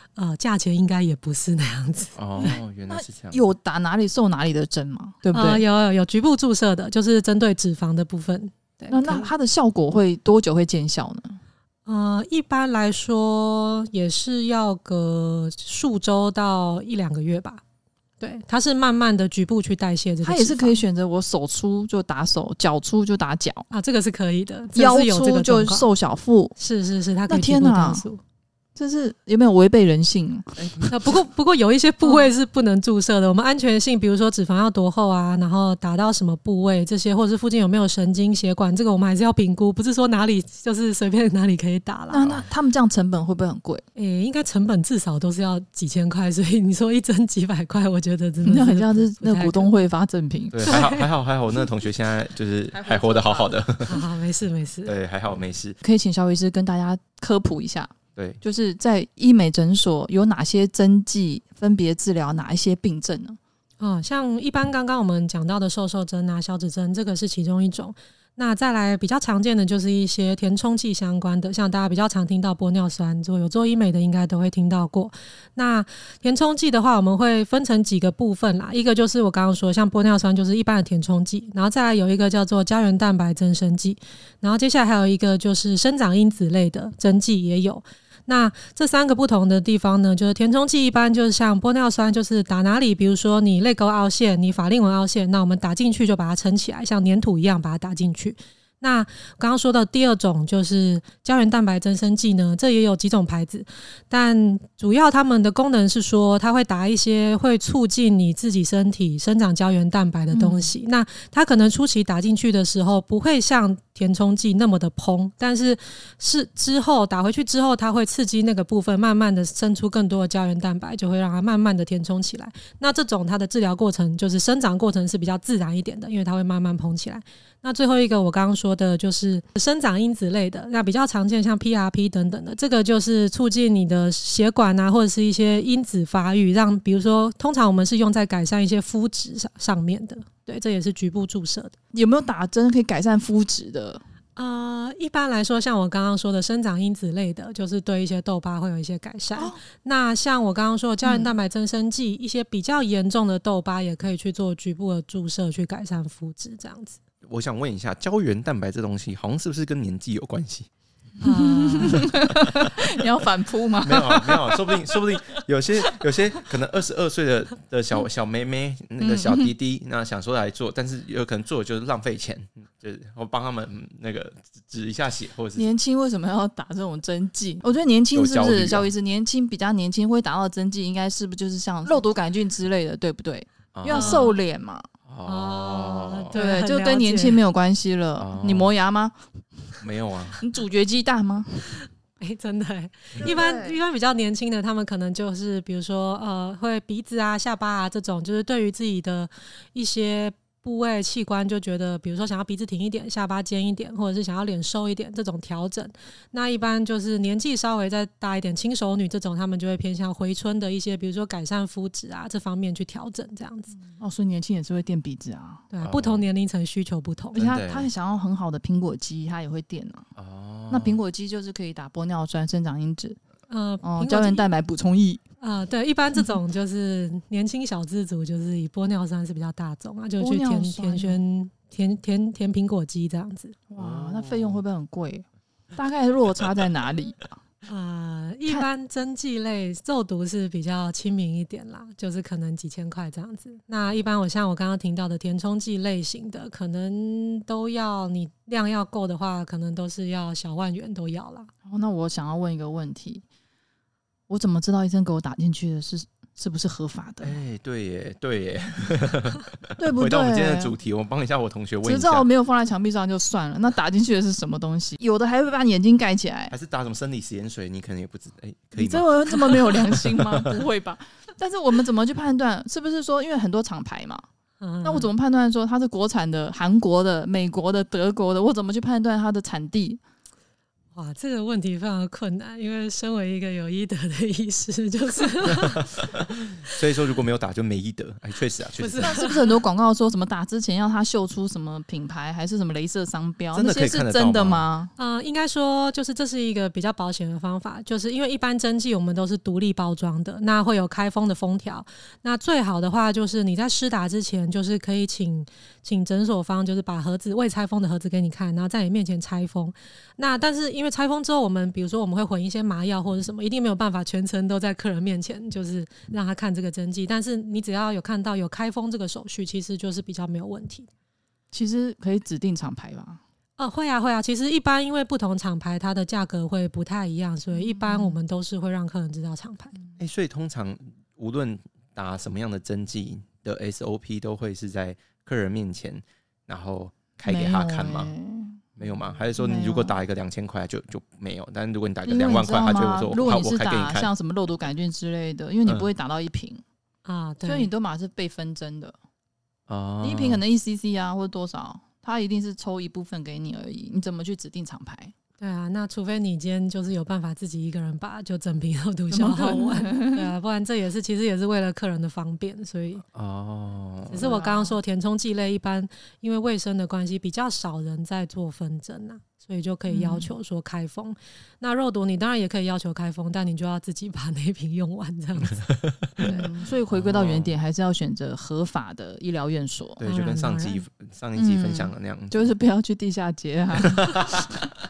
呃，价钱应该也不是那样子。哦，原来是这嗯样。有打哪里受哪里的针嘛，对不啊、对？有有有局部注射的，就是针对脂肪的部分。对，那那它的效果会多久会见效呢？呃，一般来说也是要个数周到一两个月吧。对，它是慢慢的局部去代谢这个脂肪，它也是可以选择我手粗就打手，脚粗就打脚，啊，这个是可以的，这腰是有这粗就个状况。瘦小腹，是是是，它可那以局天部哪雕塑。这是有没有违背人性？啊那不过不过有一些部位是不能注射的，我们安全性，比如说脂肪要多厚啊，然后打到什么部位这些，或者是附近有没有神经血管，这个我们还是要评估，不是说哪里就是随便哪里可以打啦。那那他们这样成本会不会很贵？诶、应该成本至少都是要几千块，所以你说一针几百块，我觉得真的那很是像是那嗯不太股东会发赠品，对，还好还好还好，我那个同学现在就是还活得好好的，好好啊没事没事。对，还好没事。可以请肖医师跟大家科普一下，对，就是在医美诊所有哪些针剂分别治疗哪一些病症呢？哦，像一般刚刚我们讲到的瘦瘦针啊、消脂针，这个是其中一种。那再来比较常见的就是一些填充剂相关的，像大家比较常听到玻尿酸，做有做医美的应该都会听到过。那填充剂的话，我们会分成几个部分啦，一个就是我刚刚说，像玻尿酸就是一般的填充剂，然后再来有一个叫做胶原蛋白增生剂，然后接下来还有一个就是生长因子类的针剂也有。那这三个不同的地方呢，就是填充剂一般就是像玻尿酸，就是打哪里，比如说你泪沟凹陷、你法令纹凹陷，那我们打进去就把它撑起来，像粘土一样把它打进去。那刚刚说到第二种就是胶原蛋白增生剂呢，这也有几种牌子，但主要它们的功能是说，它会打一些会促进你自己身体生长胶原蛋白的东西。那它可能初期打进去的时候不会像填充剂那么的嘭，但是是之后打回去之后，它会刺激那个部分，慢慢的生出更多的胶原蛋白，就会让它慢慢的填充起来。那这种它的治疗过程就是生长过程是比较自然一点的，因为它会慢慢膨起来。那最后一个我刚刚说的就是生长因子类的，那比较常见像 PRP 等等的，这个就是促进你的血管啊或者是一些因子发育，让比如说通常我们是用在改善一些肤质上上面的，对，这也是局部注射的。 有没有打针可以改善肤质的？呃，一般来说，像我刚刚说的生长因子类的，就是对一些痘疤会有一些改善。哦那像我刚刚说的胶原蛋白增生剂，一些比较严重的痘疤也可以去做局部的注射去改善肤质，这样子。我想问一下，胶原蛋白这东西好像是不是跟年纪有关系？呃 你要反扑吗？没有啊，没有啊，说不定说不定有些有些可能二十二岁的的小小妹妹，那个小弟弟，那想说来做，但是有可能做的就是浪费钱，就是我帮他们嗯那个止止一下血，或者是年轻为什么要打这种针剂？我觉得年轻是不有焦虑是啊肖医师？年轻比较年轻会打到针剂，应该是不是就是像肉毒杆菌之类的，对不对？啊因为要瘦脸嘛，哦哦，对对不对？很就跟了年解轻没有关系了。哦你磨牙 吗？没有啊，你咀嚼鸡蛋吗？哎、真的、欸，一哦般一般比较年轻的，他们可能就是比如说呃，会鼻子啊、下巴啊这种，就是对于自己的一些部位器官就觉得，比如说想要鼻子挺一点、下巴尖一点，或者是想要脸瘦一点这种调整。那一般就是年纪稍微再大一点，轻熟女这种，他们就会偏向回春的一些，比如说改善肤质啊这方面去调整这样子。哦，所以年轻也是会垫鼻子啊。对啊，哦不同年龄层需求不同而。且他真的耶他很想要很好的苹果肌，他也会垫啊。 哦，那苹果肌就是可以打玻尿酸、生长因子、呃，哦苹果，胶原肌蛋白补充液。啊，对，一般这种就是年轻小资族，就是以玻尿酸是比较大众啊，就玻去尿填酸哦填宣填填填苹果肌这样子。哦哇，那费用会不会很贵？大概落差在哪里啊？啊，一般针剂类肉毒是比较亲民一点啦，就是可能几千块这样子。那一般我像我刚刚听到的填充剂类型的，可能都要你量要够的话，可能都是要小万元都要啦。哦，那我想要问一个问题，我怎么知道医生给我打进去的是是不是合法的？哎，对耶，对耶，哎对不对？回到我们今天的主题，我帮一下我同学问执一下照，没有放在墙壁上就算了，那打进去的是什么东西？有的还会把你眼睛盖起来还，是打什么生理食盐水，你可能也不知，哎，可你以这吗？么这么没有良心 吗？不会吧？但是我们怎么去判断？是不是说因为很多厂牌嘛？嗯，那我怎么判断说它是国产的、韩国的、美国的、德国的？我怎么去判断它的产地？哇，这个问题非常的困难，因为身为一个有医德的医师， 就是所以说如果没有打就没医德，哎，确实啊，确不实是啊，那是不是很多广告说什么打之前要它秀出什么品牌，还是什么镭射商标？真的那可些以看得是真到的吗？呃，应该说就是这是一个比较保险的方法，就是因为一般针剂我们都是独立包装的，那会有开封的封条。那最好的话就是你在施打之前，就是可以请请诊所方就是把盒子未拆封的盒子给你看，然后在你面前拆封。那但是因为拆封之后，我们比如说我们会混一些麻药或者什么，一定没有办法全程都在客人面前就是让他看这个针剂。但是你只要有看到有开封这个手续，其实就是比较没有问题的其实可以指定厂牌吧。哦，会啊，会啊。其实一般因为不同厂牌它的价格会不太一样，所以一嗯般我们都是会让客人知道厂牌。哎，所以通常无论打什么样的针剂的 SOP 都会是在客人面前，然后开给他看吗？没有欸没有吗？还是说没你有如果打一个两千块就就没有？但如果你打一个因为两你万知块，道他就吗会？说如我果好，你我是开给你打看。像什么肉毒杆菌之类的，因为你嗯不会打到一瓶，啊，对。所以你都马是被分针的。哦你一瓶可能一 CC 啊，或者多少，它一定是抽一部分给你而已。你怎么去指定厂牌？对啊，那除非你今天就是有办法自己一个人把就整瓶肉毒怎消么可耗完，能 对啊，不然这也是其实也是为了客人的方便，所以哦只是啊我刚刚说填充剂类一般因为卫生的关系比较少人在做纷争啊，所以就可以嗯要求说开封。那肉毒你当然也可以要求开封，但你就要自己把那瓶用完这样子。 啊嗯所以回归到原点，还是要选择合法的医疗院所，对，当就跟然上当集上一集分享的那样子，啊就是不要去地下街 啊，